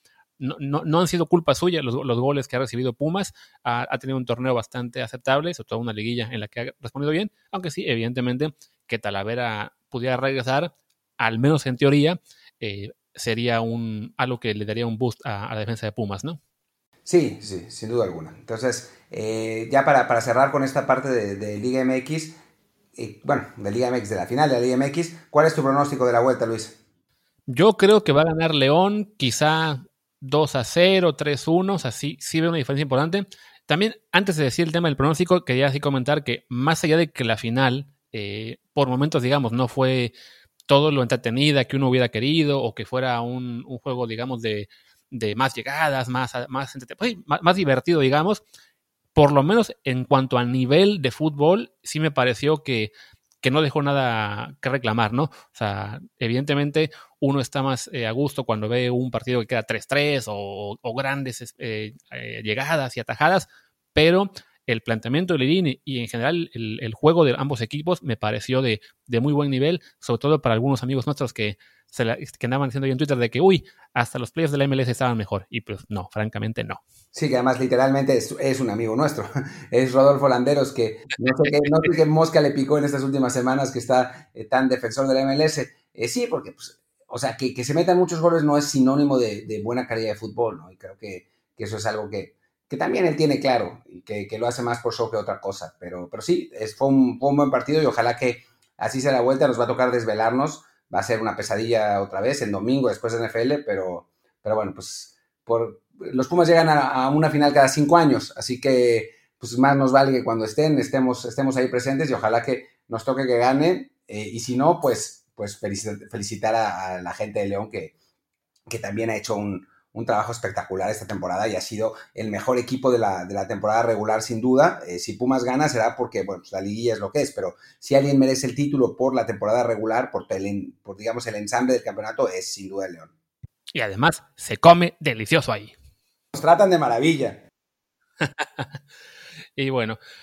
no, han sido culpa suya los, goles que ha recibido Pumas. Ha, tenido un torneo bastante aceptable, sobre todo una liguilla en la que ha respondido bien, aunque sí, evidentemente, que Talavera pudiera regresar, al menos en teoría, eh, sería un, algo que le daría un boost a, la defensa de Pumas, ¿no? Sí, sí, sin duda alguna. Entonces, eh, ya para, cerrar con esta parte de, Liga MX, eh, bueno, de Liga MX, de la final de la Liga MX, ¿cuál es tu pronóstico de la vuelta, Luis? Yo creo que va a ganar León, quizá 2 a 0, 3 1, o sea, sí, sí veo una diferencia importante. También, antes de decir el tema del pronóstico, quería así comentar que más allá de que la final, eh, por momentos, digamos, no fue todo lo entretenida que uno hubiera querido o que fuera un, juego, digamos, de, más llegadas, más, más, pues más, divertido, digamos, por lo menos en cuanto a nivel de fútbol, sí me pareció que que no dejó nada que reclamar, ¿no? O sea, evidentemente uno está más eh, a gusto cuando ve un partido que queda 3-3 o, grandes eh, eh, llegadas y atajadas, pero el planteamiento de Lirini y en general el, juego de ambos equipos me pareció de, muy buen nivel, sobre todo para algunos amigos nuestros que, se que andaban diciendo en Twitter de que, uy, hasta los players de la MLS estaban mejor. Y pues no, francamente no. Sí, que además literalmente es, un amigo nuestro. Es Rodolfo Landeros, que no sé, qué, mosca le picó en estas últimas semanas que está eh, tan defensor de la MLS. Eh, sí, porque, pues, o sea, que, se metan muchos goles no es sinónimo de, buena calidad de fútbol, ¿no? Y creo que, eso es algo que, también él tiene claro y que, lo hace más por show que otra cosa. Pero, pero sí, es, fue, un, buen partido y ojalá que así sea la vuelta. Nos va a tocar desvelarnos. Va a ser una pesadilla otra vez en domingo después de NFL, pero, pero bueno, pues por, los Pumas llegan a, una final cada cinco años, así que pues más nos vale que cuando estén, estemos, estemos ahí presentes y ojalá que nos toque que gane. Eh, y si no, pues, pues felicitar a, la gente de León que, que también ha hecho un, trabajo espectacular esta temporada y ha sido el mejor equipo de la, temporada regular sin duda. Eh, si Pumas gana será porque, bueno, pues la liguilla es lo que es, pero si alguien merece el título por la temporada regular, por, por digamos el ensamble del campeonato, es sin duda el León. Y además se come delicioso ahí. Nos tratan de maravilla. y bueno,